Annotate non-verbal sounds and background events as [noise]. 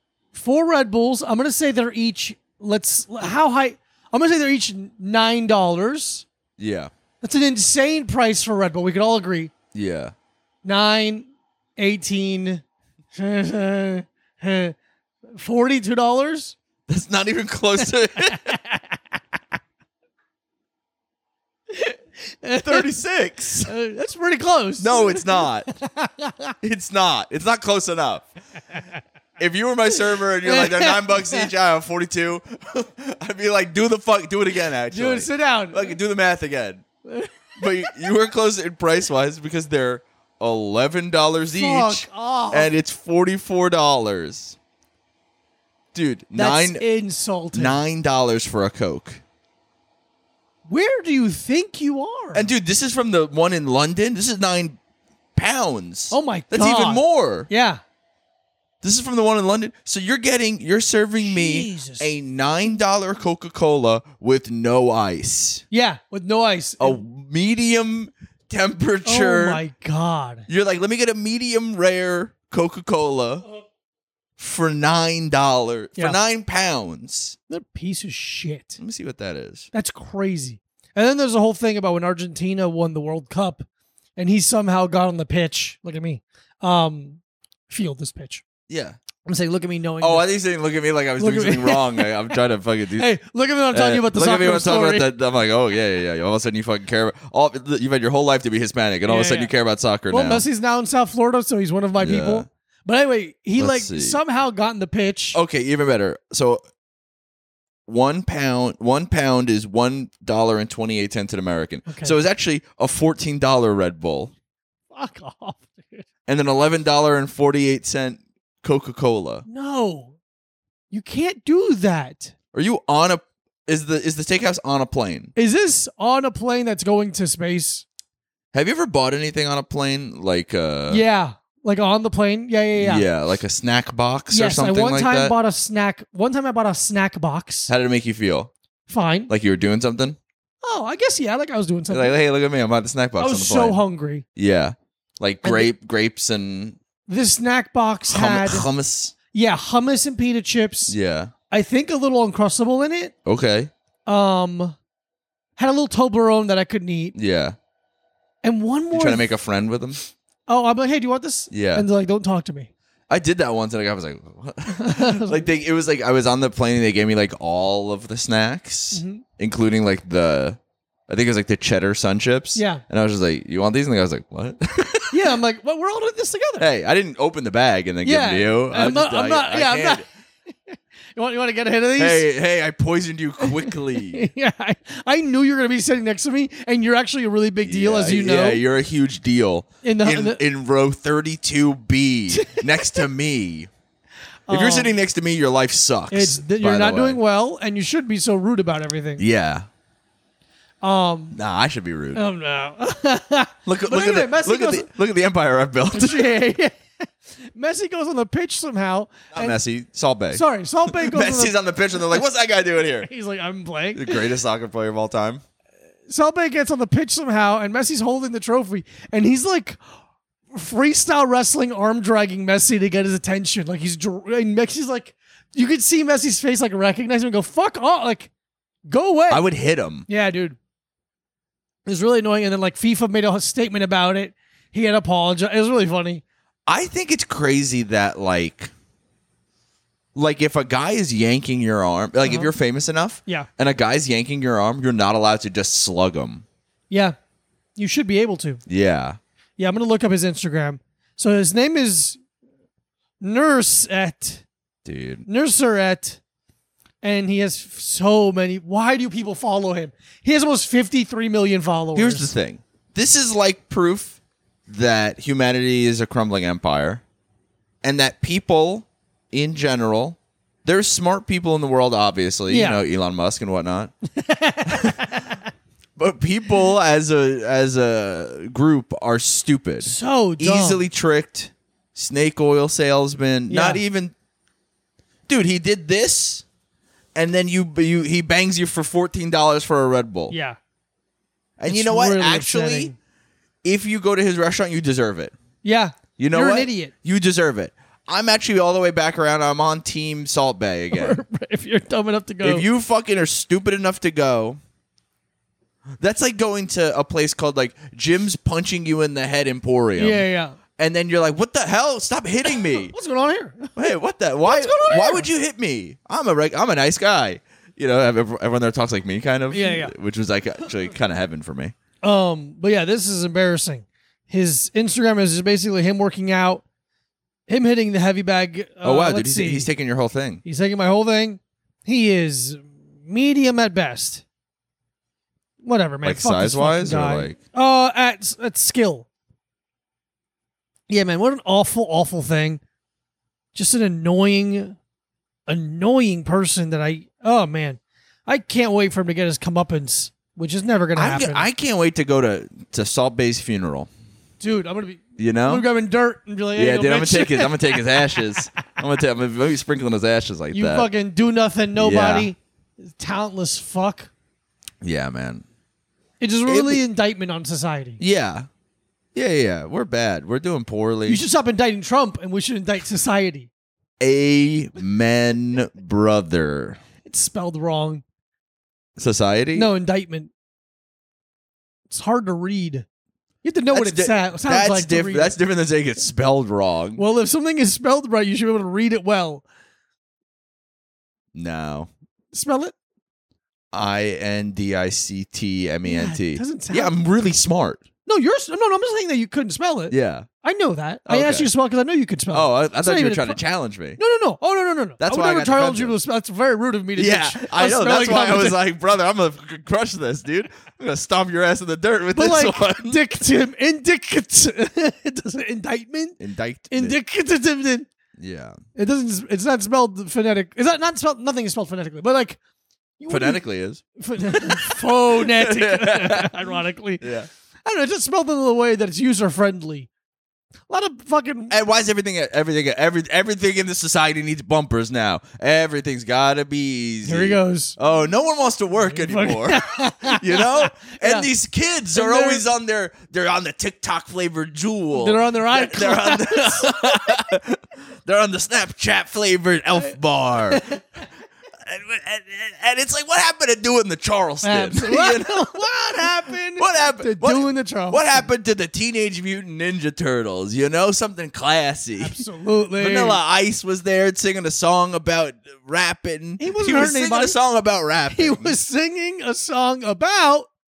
four Red Bulls. I'm gonna say they're each. Let's how high? I'm gonna say they're each nine dollars. Yeah. That's an insane price for Red Bull. We could all agree. Yeah. Nine, eighteen, [laughs] forty-two dollars. That's not even close to [laughs] thirty-six. Uh, that's pretty close. No, it's not. It's not. It's not close enough. If you were my server and you're like, they're nine bucks each, I have 42, [laughs] I'd be like, do the fuck, do it again, actually. dude, sit down. Like, do the math again. But you- you were close in price wise because they're $11 each Fuck off. and it's $44. Dude, that's nine, insulting. $9 for a Coke. Where do you think you are? And dude, this is from the one in London. This is nine pounds. Oh my That's even God. more. yeah, This is from the one in London. So you're getting, you're serving Jesus. me a nine dollar Coca Cola with no ice, yeah, with no ice. a medium temperature. Oh my god. You're like, let me get a medium rare Coca Cola for nine dollars Yeah. for nine pounds. That piece of shit. Let me see what that is. That's crazy. And then there's a whole thing about when Argentina won the World Cup and he somehow got on the pitch. Look at me. Um field this pitch. Yeah. I'm saying look at me knowing Oh, that- I think you didn't look at me like I was Look doing at me. something wrong. I, I'm trying to fucking [laughs] do. Hey, look at me when I'm telling Uh, you about the look at soccer me when I'm story. talking about that. I'm like, oh yeah, yeah, yeah. All of a sudden you fucking care about all. You've had your whole life to be Hispanic, and all of Yeah, a sudden yeah. you care about soccer well, now. Messi's now in South Florida, so he's one of my Yeah. people. But anyway, he Let's like see. Oh. somehow got in the pitch. Okay, even better. So one pound one pound is one dollar and twenty eight cents in American. Okay. So it's actually a fourteen dollar Red Bull Fuck off, dude. and an eleven dollar and forty eight cent Coca Cola. No. You can't do that. Are you on a is the is the steakhouse on a plane? Is this on a plane that's going to space? Have you ever bought anything on a plane? Like uh yeah. Like on the plane? Yeah, yeah, yeah. like a snack box or yes, I something one like time that. bought a snack. One time I bought a snack box. How did it make you feel? Fine. Like you were doing something? Oh, I guess yeah. Like I was doing You're something. Like, hey, look at me, I'm at the snack I box on was the so plane. hungry. yeah. Like And- grape grapes and This snack box hum- had hummus. yeah hummus and pita chips. Yeah. I think a little uncrustable in it. Okay. Um, had a little Toblerone that I couldn't eat, Yeah. and one You more. trying to make a friend with them? oh, I'm like, hey, do you want this? Yeah. And they're like, don't talk to me. [laughs] I did that once, and I was like, what? [laughs] like they, it was like I was on the plane, and they gave me like all of the snacks, Mhm. including like the, I think it was like the cheddar sun chips. Yeah. and I was just like, "You want these?" And I was like, "What?" [laughs] Yeah, I'm like, well, we're all doing this together. hey, I didn't open the bag and then yeah, give them to you. I'm just not. I'm like, not. I yeah, I'm can't- not. you want you want to get a hit of these? Hey, hey! I poisoned you [laughs] quickly. yeah, I, I knew you were going to be sitting next to me, and you're actually a really big deal, Yeah, as you know. Yeah, you're a huge deal. In the- in, the- in row [laughs] 32B next to me. If you're Oh. sitting next to me, your life sucks. It's that by you're the not way. doing well, and you should be so rude about everything. Yeah. Um, Nah, I should be [laughs] rude. oh no. [laughs] look look, anyway, at, the, Messi look, at, the, goes- look at the empire [laughs] I've built. Not Yeah, yeah. Messi goes on the pitch somehow. and- Messi, Saul Bay. Sorry, [laughs] Salpe goes. on Messi's the, on the pitch and they're like, what's that guy doing here? [laughs] he's like, I'm The [laughs] playing. greatest soccer player of all time. Salpe gets on the pitch somehow, and Messi's holding the trophy, and he's like. Freestyle wrestling, arm dragging Messi to get his attention. Like he's, dr- and Messi's like, you could see Messi's face, like recognize him and go, "Fuck off!" Like, go away. I would hit him. Yeah, dude. It was really annoying. And then like FIFA made a statement about it. He had apologized. It was really funny. I think it's crazy that like like if a guy is yanking your arm, like if Uh-huh. you're famous enough, Yeah. and a guy's yanking your arm, you're not allowed to just slug him. Yeah. You should be able to. Yeah. Yeah, I'm gonna look up his Instagram. So his name is Nurse at Dude. Nurseret. And he has f- so many. Why do people follow him? He has almost 53 million followers. Here's the thing. This is like proof that humanity is a crumbling empire and that people in general there's smart people in the world obviously, Yeah. you know, Elon Musk and whatnot. [laughs] But people as a as a group are stupid. So dumb. Easily tricked. Snake oil salesman. Yeah. Not even Dude, he did this and then you, you he bangs you for $14 for a Red Bull. Yeah. and It's you know what? really Actually, upsetting. if you go to his restaurant, you deserve it. Yeah. You know You're what? an idiot. [laughs] You deserve it. I'm actually all the way back around. I'm on team [laughs] Salt Bay again. if you're dumb enough to go. If you fucking are stupid enough to go, that's like going to a place called like Jim's punching you in the head Emporium. yeah, yeah, yeah. And then you're like, what the hell? Stop hitting me. What's going on here? hey, what the? Why? on why here? would you hit me? I'm a reg- I'm a nice guy. You know, ev- everyone there talks like me, kind of. Yeah, yeah. Which was like actually kind of heaven for me. Um, but yeah, this is embarrassing. His Instagram is just basically him working out, him hitting the heavy bag. Uh, oh wow, dude, let's he's, see. he's taking your whole thing. He's taking my whole thing. He is medium at best. Whatever, man. Like Fuck this size-wise fucking or guy. like- uh at at skill. Yeah, man. What an awful, awful thing. Just an annoying, annoying person that I. Oh man, I can't wait for him to get his comeuppance, which is never gonna I'm, happen. g- I can't wait to go to to Salt Bay's funeral. Dude, I'm gonna be. You know, I'm gonna grab in dirt and be like, "Hey, Yeah, yo, dude, I'm gonna bitch." [laughs] take his. I'm gonna take his ashes. I'm gonna take. I'm gonna be sprinkling his ashes like You that. fucking do nothing, nobody, talentless fuck. yeah, man. It is really It- indictment on society. Yeah, yeah, yeah. We're bad. We're doing poorly. You should stop indicting Trump, and we should indict society. Amen, brother. It's spelled wrong. Society. No indictment. It's hard to read. You have to know that's what it di- sa- sounds that's like. to different. read That's it. different than saying it's spelled wrong. well, if something is spelled right, you should be able to read it well. No. Spell it. I n d i c t m e n Yeah, t. it doesn't sound- Yeah, I'm really smart. No, you're s- no, no. I'm just saying that you couldn't spell it. Yeah. I know that. I Okay. asked you to spell because I know you could spell. it. Oh, I, I It's thought not you were even trying a to challenge me. No, no, no. Oh no, no, no, no. I That's would why I never got challenge you to defensive. spell. That's very rude of me to. Yeah, just- I know. spelling That's why I was competition. like, brother, I'm gonna f- crush this, dude. I'm gonna stomp your ass in the dirt with But this like, one. dictum, indicative, it doesn't indictment, Indict. indicative. yeah. It doesn't. It's not spelled phonetic. It's not not spelled. Nothing is spelled phonetically. But like, you wouldn't- Phonetically is. Pho- [laughs] phonetic. Ironically, [laughs] Yeah. I don't know. It's just spelled in the way that it's user friendly. A lot of fucking. And why is everything everything every everything in this society needs bumpers now? Everything's gotta be [laughs] easy. Here he [laughs] goes. Oh, no one wants to [laughs] work anymore. you know? And Yeah. these kids And are they're- always on their they're on the TikTok flavored jewel. They're on their They're- iCloud. they're on [laughs] the, they're on the Snapchat flavored elf bar. and, and, and it's like, what happened to doing the Charleston? Absolutely. [laughs] You know? What, [laughs] what happened? What To happened? What, doing the Charles. what happened to the Teenage Mutant Ninja Turtles? You know, something classy. Absolutely. Vanilla Ice was there singing a song about rapping. He wasn't was hurting singing anybody. a song about rapping. He was singing a song about